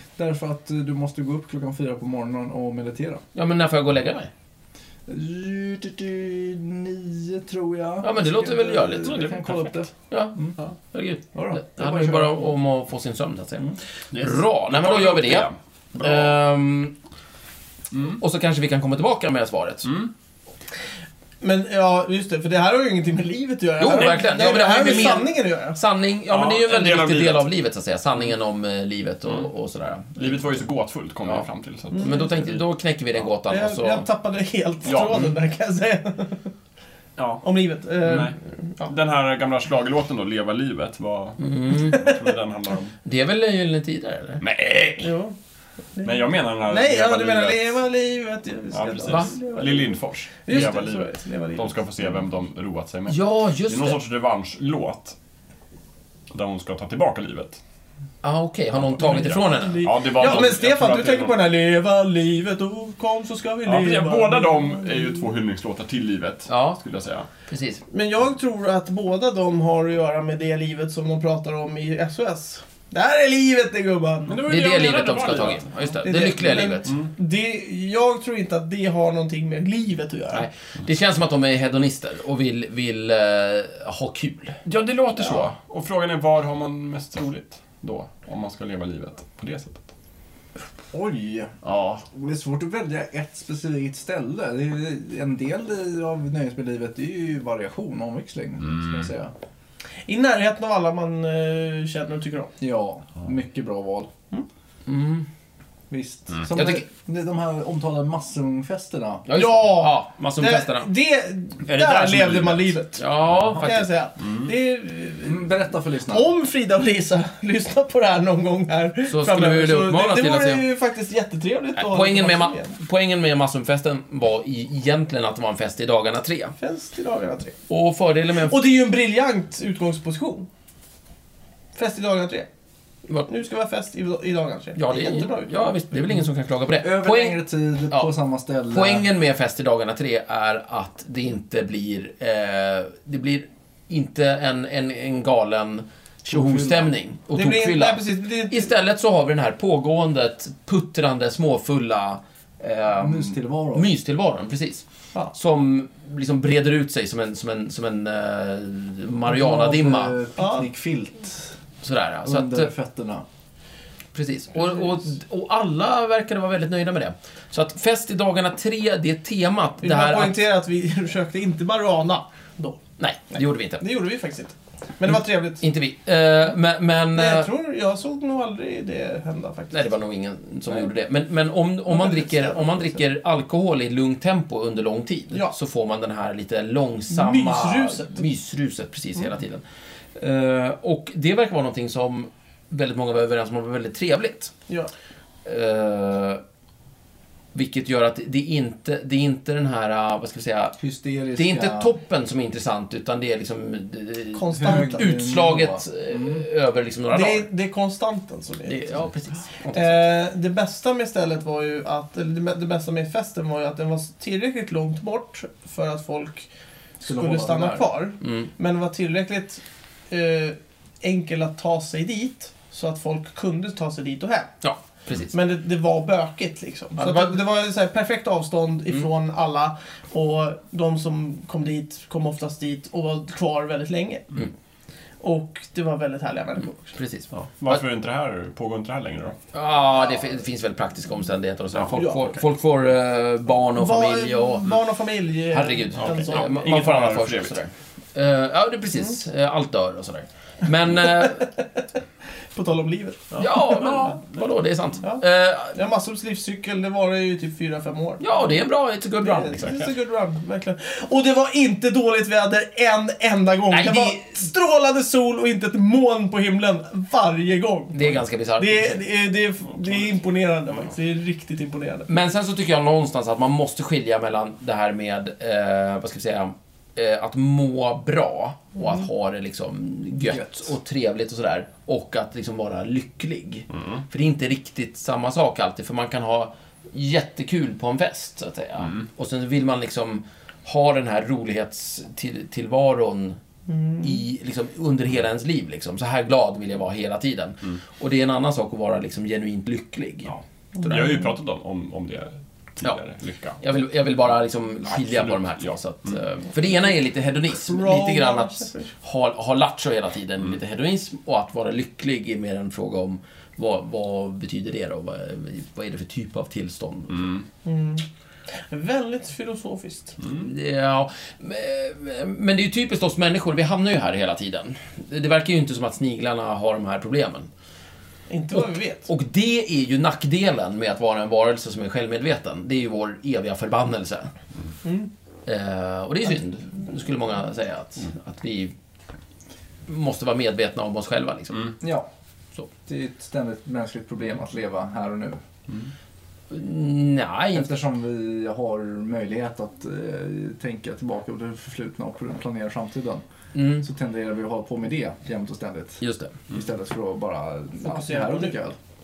Därför att eh, du måste gå upp klockan fyra på morgonen och meditera. Ja, men när får jag gå och lägga mig? Du, du, du, Nio, tror jag. Ja, men det låter väl görligt. Ja, Jag det är kan väl kolla upp det. Ja, Mm. herregud. Ja, då. Det Jag handlar bara ju kör. bara om att få sin sömn, så att säga. Mm. Bra! Nej, men då gör vi det. Bra. Ehm, Mm. Och så kanske vi kan komma tillbaka med svaret. Mm. Men ja, just det. För det här har ju ingenting med livet att göra. Jo, Det här- verkligen. Nej, Ja, men det här har det med här är mer- sanningen att göra. Sanning, ja, men Ja, det är ju en en väldigt del av viktig del livet. av livet så att säga. Sanningen om eh, livet och, och sådär. Livet var ju så gåtfullt kom Ja. Mm. vi fram till. Så att, Men då, tänkte, då knäcker vi den gåtan och Jag, så... jag tappade helt Alltså- Ja. tråden där kan jag säga. Ja. Om livet. Eh, Nej. Den här gamla schlagerlåten då, Leva livet, vad Mm. vad tror du den handlar om? Det är väl Gyllene Tider, eller? Nej! Jo. Nej, jag menar den här Nej, ja, Leva du menar livet. leva livet. jag ska Ja, leva precis. livet. Lill Lindfors. Just Leva det, så är livet. det. Leva livet. De ska få se vem de roat sig med. Ja, Det just är någon det. sorts revanschlåt. Där hon ska ta tillbaka livet. Ah, Okej, har någon tagit ifrån henne? Ja, det var Ja, någon- men jag tror Stefan, att du det är tänker på någon- den här leva livet och kom så ska vi Ja, leva. precis. båda de är ju två hyllningslåtar till livet, Ja. skulle jag säga. Precis. Men jag tror att båda de har att göra med det livet som de pratar om i SOS. Det här är livet det gubban! Det är det livet de ska ha tagit. Ja, just det. Det är Det det. lyckliga Men- livet. Mm. Det, jag tror inte att det har någonting med livet att göra. Nej, det känns som att de är hedonister och vill, vill eh, ha kul. Ja, det låter så. Och frågan är var har man mest roligt då? Om man ska leva livet på det sättet. Oj! Ja. Det är svårt att välja ett specifikt ställe. Det är- En del av nöjeslivet är ju variation och omväxling. Mm. Ska jag säga. I närheten av alla man eh, känner och tycker om. Ja, mycket bra val. Mm. Visst. Som Jag tycker- de, de här omtalade massungfesterna. Ja! just det. Ja! ja massor med Det, festerna. det, det där, där som är levde man livet? livet. Ja, Kan jag faktiskt. säga. Det är, Mm, Berätta för lyssnarna. Om Frida och Lisa lyssnar på det här någon gång här skulle framöver, vi vilja så uppmana det, till det att vore se- ju faktiskt jättetrevligt att ha Poängen med, lite ma- massor igen. poängen med Massumfesten var i- egentligen att det var en fest i dagarna tre. Fest i dagarna tre. Och fördelen med en... Och det är ju en briljant utgångsposition. Fest i dagarna tre. Vad- Nu ska vi ha fest i, i dagarna tre. Ja, det är, jättebra ut. ja, visst, det är väl ingen som kan klaga på det. Över Poäng, längre tid, Ja. på samma ställe. poängen med Fest i dagarna tre är att det inte blir... Eh, det blir inte en, en, en galen tjohostämning och det blir, tokfylla. nej, precis, det, Istället så har vi den här pågåendet, puttrande, småfulla... Eh, Mystillvaro. mystillvaron, precis. Ja. Som liksom breder ut sig som en, som en, som en eh, Mariana-dimma. Av, eh, Picknickfilt Sådär, ja. så att, under eh, fötterna. precis. Och, och, och alla verkade vara väldigt nöjda med det. Så att fest i dagarna tre, det är temat. vi det vill här bara att, poängtera att vi försökte inte bara rana då. nej, det gjorde vi inte. Det gjorde vi faktiskt inte. Men det var trevligt. Inte vi. Eh, men... men Nej, eh, jag tror, jag såg nog aldrig det hända faktiskt. Nej, det var nog ingen som Nej. gjorde det. Men, men om, om, man det är dricker, lite om man dricker alkohol i lugnt tempo under lång tid Ja. så får man den här lite långsamma... Mysruset. Mm. mysruset, precis, hela tiden. Eh, och det verkar vara någonting som väldigt många var överens om var väldigt trevligt. Ja. Eh, vilket gör att det är inte det är inte den här, eh, vad ska vi säga, Hysteriska... det är inte toppen som är intressant utan det är liksom eh, Konstanten. Hög- utslaget eh, över liksom några Mm. Det dagar. är, det är konstanten som är Det, ja, precis. Eh, det bästa med stället var ju att, eller det, bä- det bästa med festen var ju att den var tillräckligt långt bort för att folk Skulle skulle, hålla den stanna där. kvar. Mm. Men var tillräckligt eh, enkel att ta sig dit så att folk kunde ta sig dit och hem. Ja, precis. Men det, det var bökigt liksom. Ja, så det var- Mm. att det, det var så här, perfekt avstånd ifrån alla och de som kom dit kom oftast dit och var kvar väldigt länge. Mm. Och det var väldigt härliga människor också. Precis. Ja. Varför är inte det här, pågår inte det här längre då? Ja, det, fi- det finns väl praktiska omständigheter och så. Folk, Ja, får, okej. folk får eh, barn och Bar- familj och... Barn och familj. eh, Herregud. den okej. som- Ja, man, man Inget får annat barn för för sig. och evigt. sådär. Eh, ja, det är precis. Eh, allt dör och sådär. Men, eh, På tal om livet. ja, men vadå, det är sant. Ja. Eh, Det har Massors livscykel, det var det ju typ 4-5 år. ja, det är en bra, it's a good Det är- run. Liksom. det är a good run, verkligen. Och det var inte dåligt väder en enda gång. Nej, det, det- var strålande sol och inte ett moln på himlen varje gång. Det är ganska bisarrt. Det är, det, är, det, är, det är imponerande faktiskt. Det är riktigt imponerande. Men sen så tycker jag någonstans att man måste skilja mellan det här med, eh, vad ska vi säga, eh, att må bra och att ha det liksom gött, Gött. och trevligt och sådär. Och att liksom vara lycklig. För det är inte riktigt samma sak alltid, för man kan ha jättekul på en fest, så att säga. Och sen vill man liksom ha den här rolighetstillvaron i, liksom, under hela ens liv. Liksom. Så här glad vill jag vara hela tiden. Och det är en annan sak att vara liksom, genuint lycklig. Vi har ju pratat om, om, om det tidigare. Lycka. Jag vill, jag vill bara liksom skilja på Absolut, de här två. ja. Så att, eh, För det ena är lite hedonism. Bra Lite grann att match. ha, ha lattjo hela tiden. Lite hedonism. Och att vara lycklig är mer en fråga om vad, vad betyder det då? Vad, vad är det för typ av tillstånd? Väldigt filosofiskt. Mm. Ja, men- men det är ju typiskt oss människor. Vi hamnar ju här hela tiden. Det verkar ju inte som att sniglarna har de här problemen. Inte vad vi vet. Och det är ju nackdelen med att vara en varelse som är självmedveten. Det är ju vår eviga förbannelse. Eh, och det är synd, skulle många säga. Att, att vi måste vara medvetna om oss själva. Liksom. Ja. Så. Det är ett ständigt mänskligt problem att leva här och nu. Nej, inte. Eftersom vi har möjlighet att eh, tänka tillbaka på det förflutna och planera framtiden Mm, så tenderar vi att hålla på med det jämt och ständigt. just det. Istället för att bara ja, det Fokusera här på och nu. dricka öl.